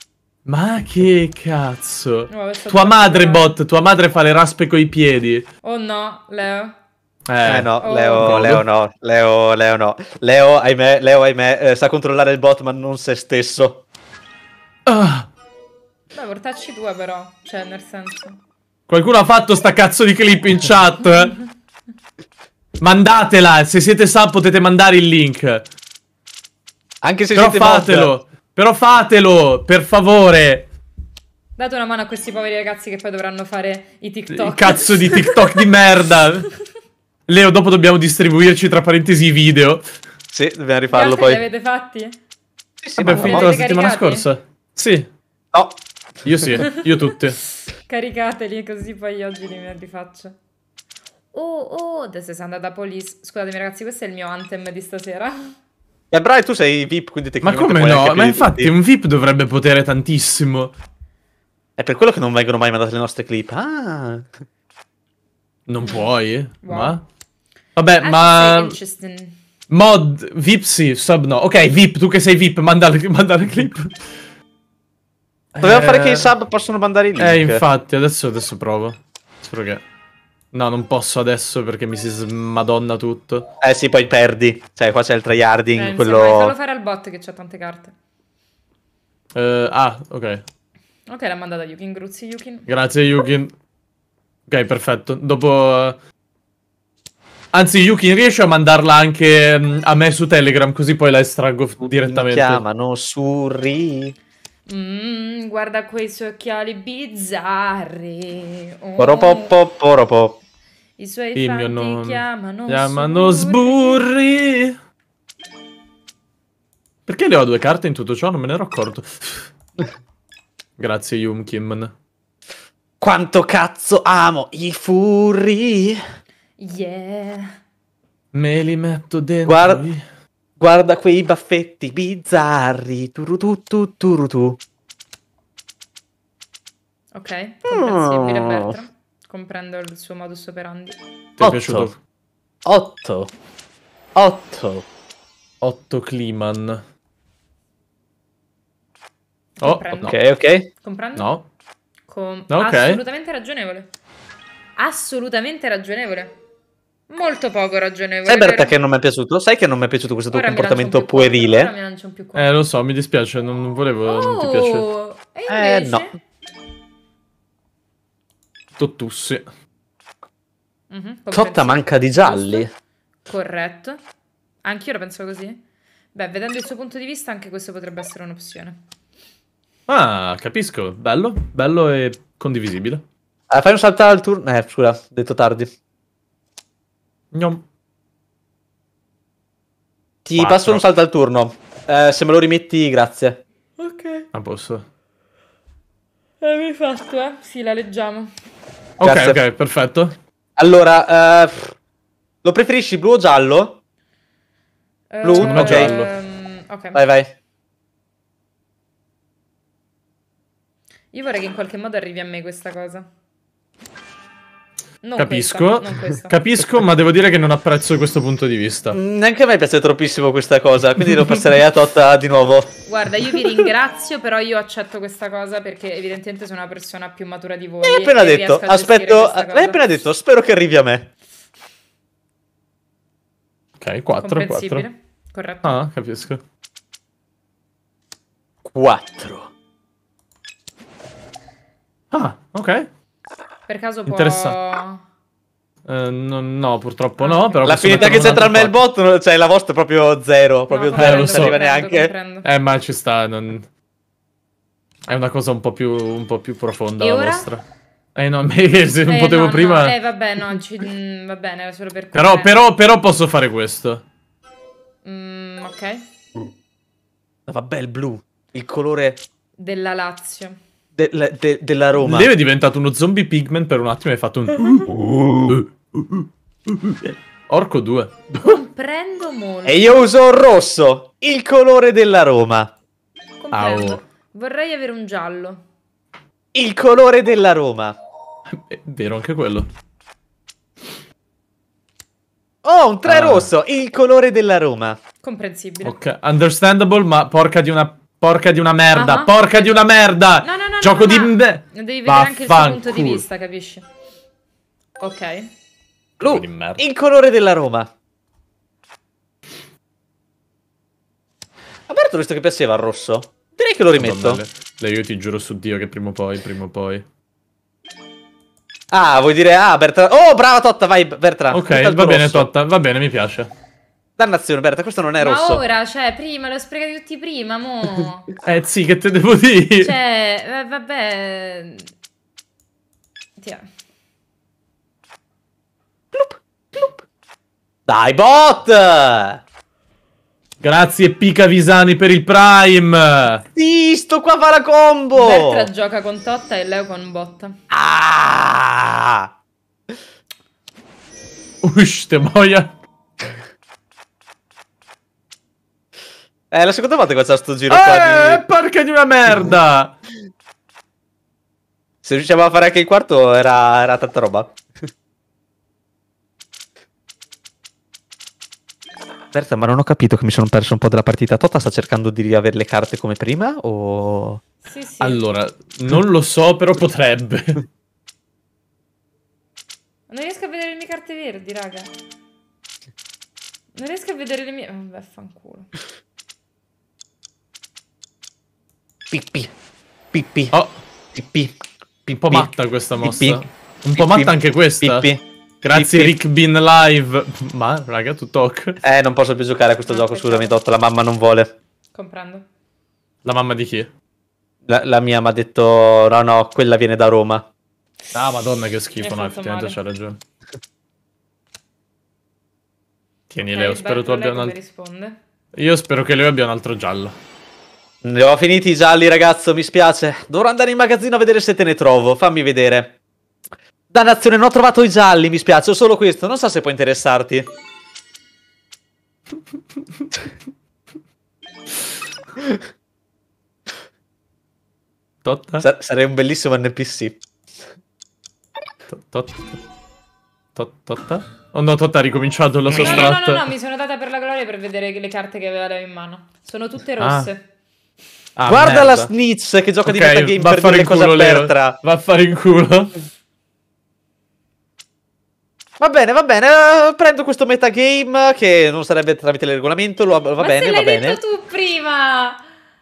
Ma che cazzo? No, tua madre, troppo bot, tua madre fa le raspe coi piedi. Oh no, Leo. Eh, Eh no, Oh, Leo. Leo no, Leo, Leo no. Leo, ahimè, Leo, ahimè, eh, sa controllare il bot ma non se stesso. Ah, Beh, portacci due però, cioè nel senso. qualcuno ha fatto sta cazzo di clip in chat? Mandatela, se siete sub potete mandare il link. Anche se Però siete mod. fatelo, però fatelo, per favore. Date una mano a questi poveri ragazzi che poi dovranno fare i TikTok. Il cazzo di TikTok di merda. Leo, dopo dobbiamo distribuirci tra parentesi i video. Sì, dobbiamo rifarlo altri poi. li avete fatti? Sì, sì, Abbiamo finito la settimana caricati? scorsa. Sì, No, io sì, io tutti. Caricateli così poi oggi li rifaccio. Oh, oh, adesso sei andata a police. Scusatemi ragazzi, questo è il mio anthem di stasera. E Brai, tu sei VIP, quindi Ma tecnicamente come puoi no? Ma infatti un VIP dovrebbe potere tantissimo. È per quello che non vengono mai mandate le nostre clip. Ah. Non puoi? Wow. Ma? Vabbè, Ah, ma... Mod, VIP sì, sub no. Ok, VIP, tu che sei VIP, manda le, manda le clip. Doveva Eh, fare che i sub possono mandare i link. Eh, infatti, adesso, adesso provo. Spero che... No, non posso adesso perché mi si smadonna tutto. Eh sì, poi perdi. Cioè, qua c'è il tryharding, Eh, quello... fallo fare al bot che c'ha tante carte. Eh, ah, ok. Ok, l'ha mandata Yukin. Gruzzi Yukin. Grazie, Yukin. Ok, perfetto. Dopo... eh, Anzi, Yukin, riesci a mandarla anche mm, a me su Telegram, così poi la estraggo f- Mi direttamente. chiamano Surri. Mm, guarda quei suoi occhiali bizzarri. Oh, Poropo, poropo. I suoi Il mio fanti nome. chiamano, Chiamano sburri. Perché le ho due carte in tutto ciò? Non me ne ero accorto. Grazie, Yumkin. Quanto cazzo amo i furri. Yeah. Me li metto dentro. Guarda- Guarda quei baffetti bizzarri. Turutu, tu, turutu. Ok, comprensibile Oh. Bertram. Comprendo il suo modus operandi. Ti è Otto. piaciuto? 8. 8. 8 Kliman. Oh, Comprendo. Ok, ok. Comprendo? No. Com- Ok. Assolutamente ragionevole. Assolutamente ragionevole. Molto poco ragionevole. Sai Berta vero? che non mi è piaciuto? Sai che non mi è piaciuto questo tuo comportamento puerile? Eh, lo so, mi dispiace, non, non volevo, non ti piace. Oh, e Eh, invece? no. Tottussi. Mhm, Cotta comprensibile. manca di gialli. Giusto. Corretto. Anch'io la penso così. Beh, vedendo il suo punto di vista, anche questo potrebbe essere un'opzione. Ah, capisco. Bello, bello e condivisibile. Ah, fai un salto al turno. Eh, scusa, ho detto tardi. Gnom. Ti Quattro. passo un salto al turno. Eh, se me lo rimetti, grazie. Ok. A posto. L'avevi fatto, eh? Sì, la leggiamo. Ok, Grazie. ok, perfetto. Allora, eh, Lo preferisci blu o giallo? Blu? Secondo me Ok. giallo. Ehm, ok. Vai, vai. Io vorrei che in qualche modo arrivi a me questa cosa. Non Capisco, questa, non questa. capisco, ma devo dire che non apprezzo questo punto di vista. Neanche a me piace troppissimo questa cosa, quindi lo passerei a Totta di nuovo. Guarda, io vi ringrazio, però io accetto questa cosa perché evidentemente sono una persona più matura di voi. L'hai appena detto, aspetto, l'hai appena detto, spero che arrivi a me. Ok, 4, 4. Comprensibile. Corretto. Ah, capisco. 4. Ah, ok. Per caso può... Interessante. Eh, no, no, purtroppo no, però La finalità che c'è tra me e il bot, cioè la vostra è proprio zero, proprio No, zero, lo non so. ci arriva neanche. comprendo. Eh, ma ci sta, non... È una cosa un po' più, un po' più profonda E la ora? vostra. Eh no, me- se non Eh, potevo no, prima... no, Eh, vabbè, no, ci- mm, va bene, era solo per Però, però, però posso fare questo. Mm, ok. Vabbè, il blu, il colore Della Lazio. Del- de- della Roma. Deve è diventato uno zombie pigment per un attimo e hai fatto un... Orco 2. Comprendo molto. E io uso il rosso, il colore della Roma. Comprendo. Au. Vorrei avere un giallo. Il colore della Roma. È vero anche quello. Oh, un 3 Ah. rosso, il colore della Roma. Comprensibile. Ok, understandable, ma porca di una... Porca di una merda, Ah. porca di una merda! No, no, no, Gioco no, di... no. Devi vedere anche il suo punto di vista, capisci? Ok. Blu, il colore della Roma. A Berto visto che piaceva il rosso. Direi che lo rimetto. Le- io ti giuro su Dio che prima o poi, prima o poi. Ah, vuoi dire ah, Bertrand. Oh, brava Totta, vai Bertrand. Ok, va bene, rosso. Totta, va bene, mi piace. Dannazione, Berta, questo non è Ma rosso. ora, cioè, prima, l'ho sprecati tutti prima, mo. Eh sì, che te devo dire? cioè, eh, vabbè... Tiè. Dai, bot! Grazie Pica Visani per il Prime. Sì, sto qua fa la combo! Bertra gioca con Totta e Leo con Botta. Ah! Ush, te boia. È la seconda volta che faccio sto giro qua Eh, di... porca di una merda. Se riusciamo a fare anche il quarto era, era tanta roba. Berta, ma non ho capito che mi sono perso un po' della partita. Totta sta cercando di riavere le carte come prima o... Sì, sì. Allora, non lo so, però potrebbe. Non riesco a vedere le mie carte verdi, raga. Non riesco a vedere le mie... Vabbè, fanculo. Pippi. Pippi. Oh, Pippi. un po' matta questa mossa. Pippi. Un po' matta anche questa. Pippi. Grazie Pippi. Rick Bean Live. Ma, raga, tutto ok. Eh, non posso più giocare a questo Ah, gioco, scusami, Totta, la mamma non vuole. Comprendo. La mamma di chi? La, la mia mi ha detto, no, no, quella viene da Roma. Ah, madonna, che schifo. No, effettivamente c'ha ragione. Tieni, Ok, Leo, spero tu abbia un altro. Io spero che Leo abbia un altro giallo. Ne ho finiti i gialli, ragazzo, mi spiace. Dovrò andare in magazzino a vedere se te ne trovo. Fammi vedere. Dannazione, non ho trovato i gialli, mi spiace, ho solo questo. Non so se può interessarti. Totta? Sa- sarei un bellissimo NPC. To- tot- tot- Totta? Oh no, Totta ha ricominciato la sua No, no, no, no, no, mi sono data per la gloria per vedere le carte che aveva in mano. Sono tutte Ah. rosse. Ah, Guarda la merda. Snitch che gioca di Ok, metagame per fare dire in cosa. Bertra. Va a fare in culo. Va bene, va bene. eh, prendo questo metagame che non sarebbe tramite il regolamento. lo- va Ma bene, se va l'hai bene. detto tu prima!